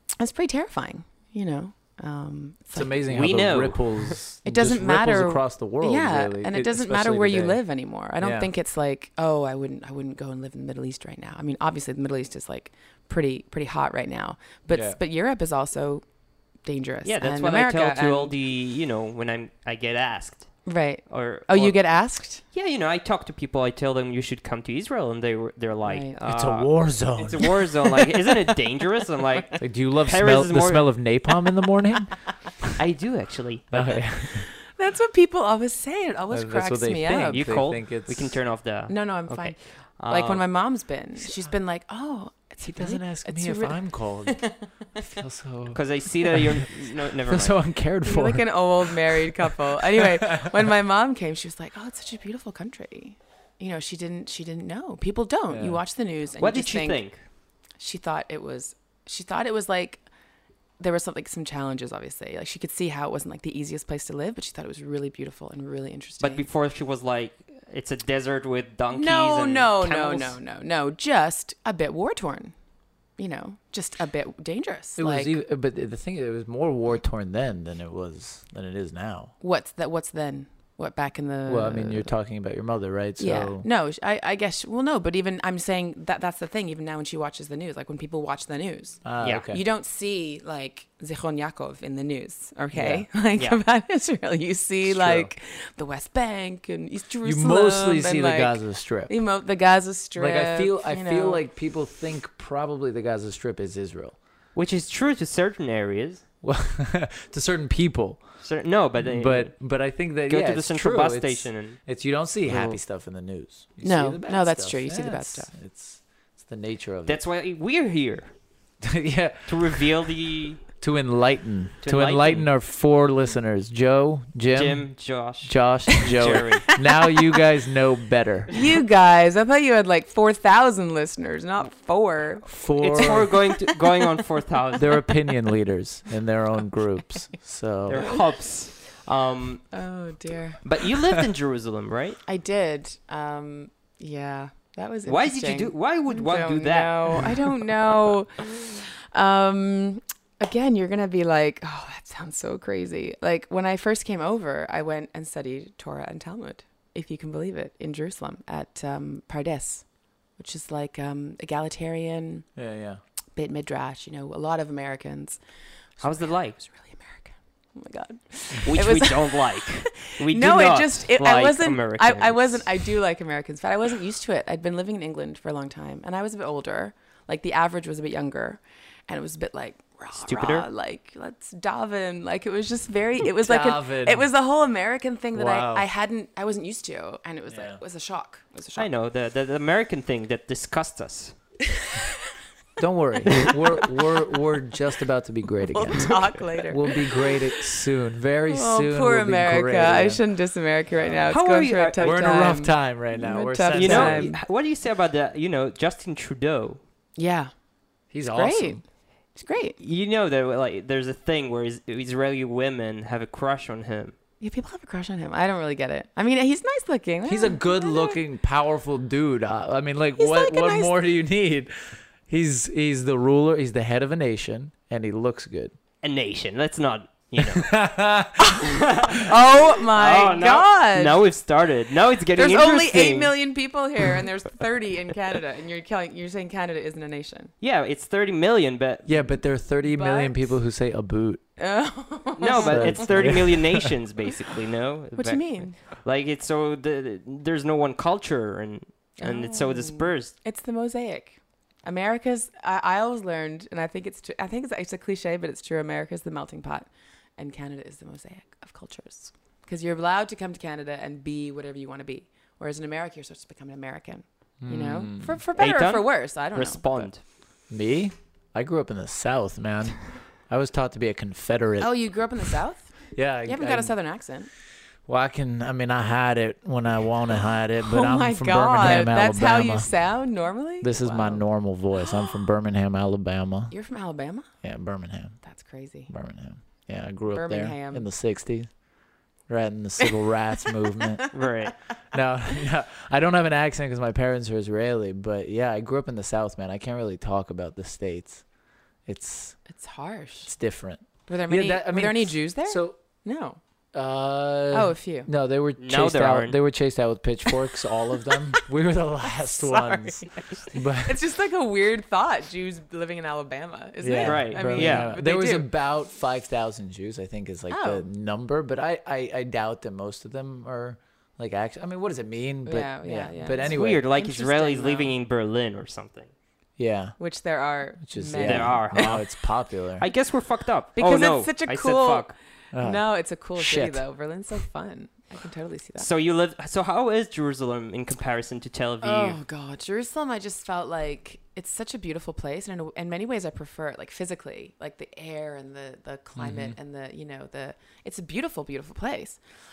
it's pretty terrifying, you know. Um, It's amazing We how the know. ripples. It doesn't just ripples matter- across the world. yeah, really. and it, doesn't matter especially where you today. live anymore. I don't Yeah. think it's like, oh, I wouldn't, I wouldn't go and live in the Middle East right now. I mean, obviously the Middle East is like pretty, pretty hot right now, but Yeah. but Europe is also dangerous. Yeah, that's and what I America tell to all and- the you know when I'm I get asked right. or Oh, you or- get asked? yeah you know I talk to people I tell them you should come to Israel and they were- they're like Right. It's a uh, war zone. it's a war zone like isn't it dangerous I'm like Like, do you love Paris smell, is the more- smell of napalm in the morning? I do actually but Okay. That's what people always say. It always Uh, that's what cracks they me think. Um, up. you They cold think we it's- can turn off the No, no, I'm Okay. fine. like when uh, my mom's been, she's been like, oh, it's He really- doesn't ask it's me if really- I'm cold. I feel so. because I see that you're no never feel mind so uncared You're for. like an old married couple. Anyway, when my mom came, she was like, "Oh, it's such a beautiful country." You know, she didn't. She didn't know. People don't. Yeah. You watch the news. And what you did just she think, She thought it was. She thought it was like there was something, some challenges. Obviously, like she could see how it wasn't like the easiest place to live, but she thought it was really beautiful and really interesting. but before she was like it's a desert with donkeys no, and no, no, camels. no, no, no. Just a bit war torn. You know, just a bit dangerous. It like was even, but the thing is, it was more war torn then than it was than it is now. what's that? What's then? What back in the? well, I mean, you're talking about your mother, right? So Uh, yeah. No, sh- I, I guess. Well, no, but even I'm saying that that's the thing. Even now, when she watches the news, like when people watch the news, Ah, Yeah. okay. you don't see like Zichron Yaakov in the news, okay? Like Yeah. about Israel, you see It's true. like the West Bank and East You Jerusalem. mostly see and, the like, Gaza Strip. You mo- the Gaza Strip. Like I feel, I you feel know. like people think probably the Gaza Strip is Israel. which is true to certain areas Well, to certain people, Cer no but uh, but but I think that go yeah, to the it's central true. bus It's- station and It's you don't see happy Well- stuff in the news. You No, see the bad no, that's stuff. true. You see the bad it's- stuff. It's it's the nature of That's why we're here it. yeah, to reveal the to enlighten To to, enlighten. enlighten. our four listeners, Joe, Jim, Jim, Josh, Josh, Joey. Jerry. now you guys know better. You guys, I thought you had like 4,000 listeners, not four. For It's for going to going on four thousand. their opinion leaders in their own groups. So They're hops. Um, Oh, dear. but you lived in Jerusalem, right? I did. Um, yeah, that was Why did you do? interesting. Why would I one do don't that? know. I don't know. um, again, you're gonna be like, oh, that sounds so crazy. Like when I first came over, I went and studied Torah and Talmud, if you can believe it, in Jerusalem at um, Pardes, which is like um, egalitarian yeah, yeah. bit midrash. You know, a lot of Americans. How's the life? It's really American. Oh my god. Which It was- we don't like. We do no, not it just it, like I wasn't. I, I Americans. wasn't. I do like Americans, but I wasn't used to it. I'd been living in England for a long time, and I was a bit older. Like the average was a bit younger, and it was a bit like rah, Stupider? rah, like let's daven. Like it was just very. It was like an, Daven. it was the whole American thing that Wow. I, I hadn't. I wasn't used to, and it was Yeah. like it was a shock. It was a shock. I know the, the the American thing that disgusts us. Don't worry. We're we're we're just about to be great We'll again. talk later. We'll be great at- soon. Very oh, soon. poor we'll be America! great I again. shouldn't diss America right now. It's How are going you- through a tough We're in time. a rough time right now. We're We're tough sensitive. You know, time. what do you say about the you know Justin Trudeau? Yeah, he's great. awesome. It's great. You know that like there's a thing where is- Israeli women have a crush on him. Yeah, people have a crush on him. I don't really get it. I mean, he's nice looking. He's a good-looking, powerful dude. Uh, I mean, like, He's what like a what nice- more do you need? He's he's the ruler. He's the head of a nation, and he looks good. A nation. Let's not. You know. Oh my Oh, now- god! Now we've started. Now it's getting there's only interesting. eight million people here, and there's 30 in Canada, and you're killing, you're saying Canada isn't a nation. Yeah, it's 30 million, but Yeah, but there are 30 million But- people who say a boot. Oh. no, but So- it's 30 million nations basically. No. What do Back- you mean? Like it's so the, there's no one culture and and it's so Oh. dispersed. It's the mosaic. America's. I, I always learned, and I think it's true. I think it's, it's a cliche, but it's true. America's the melting pot, and Canada is the mosaic of cultures. Because you're allowed to come to Canada and be whatever you want to be, whereas in America you're supposed to become an American. You know, for for better or Hmm. Eitan? for worse, I don't know. Respond. Me? I grew up in the South, man. I was taught to be a Confederate. But- Oh, you grew up in the South. yeah, I, You haven't I, got a southern accent. Well, I can. I mean, I hide it when I want to hide it, but oh I'm my from god, Birmingham, that's Alabama. how you sound normally. This is my Wow. normal voice. I'm from Birmingham, Alabama. You're from Alabama. Yeah, Birmingham, That's crazy. Birmingham. Yeah, I grew up Birmingham. there in the '60s, right in the civil rights movement. Right. No, no, I don't have an accent because my parents are Israeli. But yeah, I grew up in the South, man. I can't really talk about the states. It's It's harsh. it's different. Were there Yeah, many? that- I were mean, there any Jews there? So, no. uh, Oh, a few. No, they were No, chased there out. aren't. They were chased out with pitchforks, all of them. We were the last Sorry. ones. But It's just like a weird thought. Jews living in Alabama, isn't yeah, it? Right. I but mean, yeah. but There they was do. about five thousand Jews, I think, is like Oh. the number. But I, I, I doubt that most of them are like actually. I mean, what does it mean? But Yeah, yeah, yeah. But It's anyway, Weird, like Interesting, Israelis though. living in Berlin or something. Yeah, which there are. which is many. yeah. There are, huh? Now it's popular. I guess we're fucked up. Because oh, it's no. such a I cool- said fuck. Uh, No, it's a cool city Shit. though. Berlin's so fun. I can totally see that. So you live. So how is Jerusalem in comparison to Tel Aviv? Oh God, Jerusalem! I just felt like it's such a beautiful place, and in, a- in many ways, I prefer it, like physically, like the air and the the climate and the you know the. It's a beautiful, beautiful place,